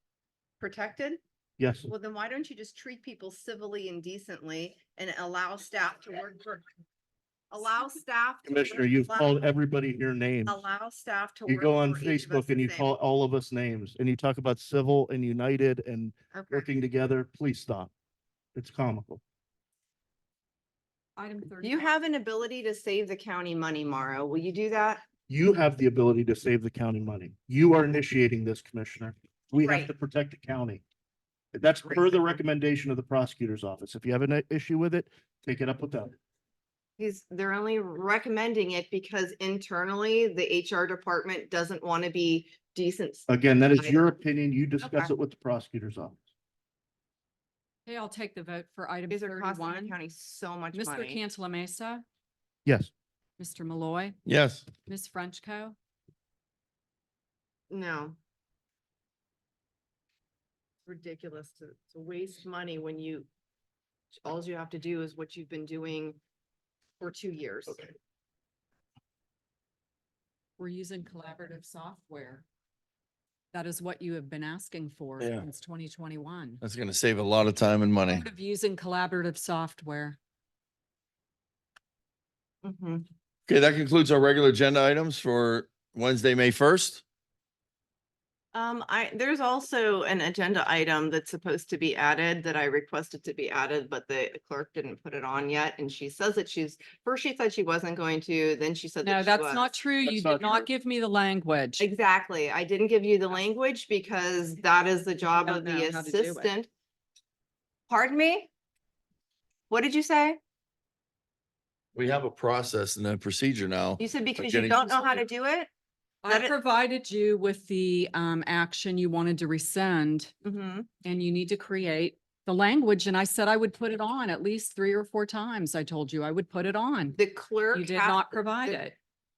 Protected? Yes, Well, then why don't you just treat people civilly and decently and allow staff to work for? Allow staff. to work- Commissioner, you've allow- called everybody your name. Allow staff to. You work go on for each of us Facebook and the you same. call all of us names and you talk about civil and united and Okay. working together. Please stop. It's comical. Item thirty. You have an ability to save the county money, Mara. Will you do that? You have the ability to save the county money. You are initiating this, Commissioner. We have Right. to protect the county. That's Right. per the recommendation of the prosecutor's office. If you have an i- issue with it, take it up with them. He's, they're only recommending it because internally, the HR department doesn't want to be decent. Again, that is Okay. your opinion. You discuss Okay. it with the prosecutor's office. Okay, I'll take the vote for item These are costing the thirty-one. county so much Mr. money. Cantala Mesa, Yes, Mr. Malloy, Yes. Ms. Frenchco. No. Ridiculous to, to waste money when you, alls you have to do is what you've been doing for two years. Okay. We're using collaborative software. That is what you have been asking for Yeah. Uh, since twenty twenty-one. That's gonna save a lot of time and money. Of using collaborative software. Mhm. Okay, that concludes our regular agenda items for Wednesday, May first. Um, I, there's also an agenda item that's supposed to be added that I requested to be added, but the clerk didn't put it on yet. And she says that she's, first she said she wasn't going to, then she said. that No, she that's was. not true. You That's not did not give me the language. Exactly. I didn't give you the language because that is the job don't of the know how to do it. assistant. Pardon me? What did you say? We have a process and a procedure now. You said because you Jenny- don't know how to do it? that I it- provided you with the um action you wanted to rescind Mm-hmm. and you need to create the language. And I said I would put it on at least three or four times. I told you I would put it on. The clerk. You did has- not provide the- it.